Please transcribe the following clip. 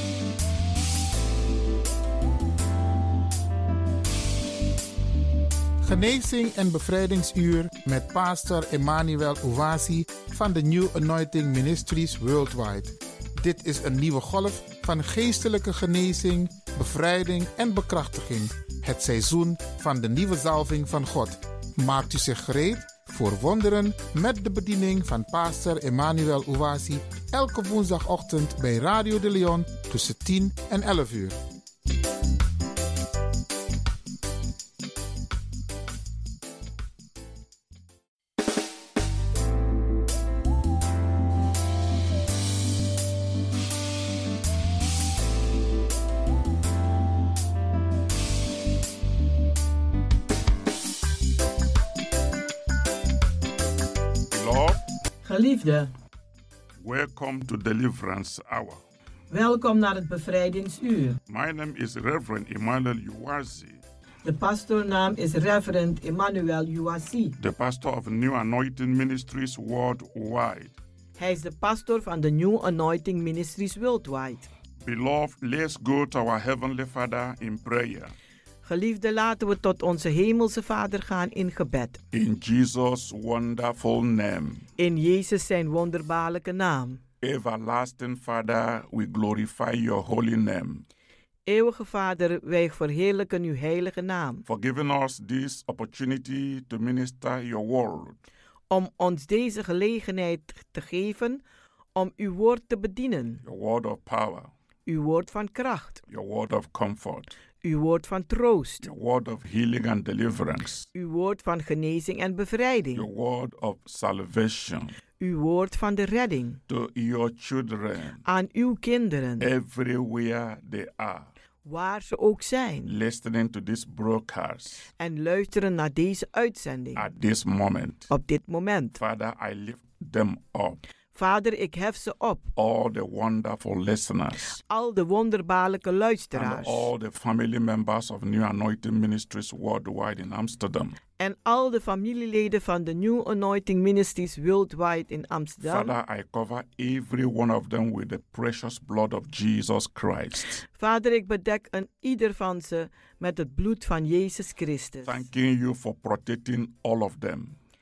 Genezing en bevrijdingsuur met pastor Emmanuel Ouasi van de New Anointing Ministries Worldwide. Dit is een nieuwe golf van geestelijke genezing, bevrijding en bekrachtiging. Het seizoen van de nieuwe zalving van God. Maakt u zich gereed voor wonderen met de bediening van pastor Emmanuel Ouasi elke woensdagochtend bij Radio de Leon tussen 10 en 11 uur. Lord, Geliefde, welcome to Deliverance Hour. welkom naar het bevrijdingsuur. My name is Reverend Emmanuel Uwazi, De pastoornaam is Reverend Emmanuel Uwasi. the pastor of New Anointing Ministries worldwide. Hij is de pastor van de New Anointing Ministries Worldwide. Beloved, let's go to our Heavenly Father in prayer. Geliefde, laten we tot onze hemelse Vader gaan in gebed. In Jesus' wonderful name, In Jezus zijn wonderbaarlijke naam. everlasting Father, we glorify your holy name Eeuwige Vader, wij verheerlijken uw heilige naam. for giving us this opportunity to minister your word. Om ons deze gelegenheid te geven om uw woord te bedienen. Your word of power, Uw woord van kracht. your word of comfort, Uw woord van troost. your word of healing and deliverance, Uw woord van genezing en bevrijding. your word of salvation Uw woord van de redding. to your children aan uw kinderen, everywhere they are waar ze ook zijn, listening to this broadcast en luisteren naar deze uitzending. at this moment. Op dit moment. Father, I lift them up, Vader, ik hef ze op, all the wonderful listeners al de wonderbaarlijke and luisteraars all the family members of New Anointing Ministries worldwide in Amsterdam. en al de familieleden van de New Anointing Ministries Worldwide in Amsterdam. Father, I cover every one of them with the precious blood of Jesus Christ. Vader, ik bedek een ieder van ze met het bloed van Jezus Christus. Thanking you for protecting all of them.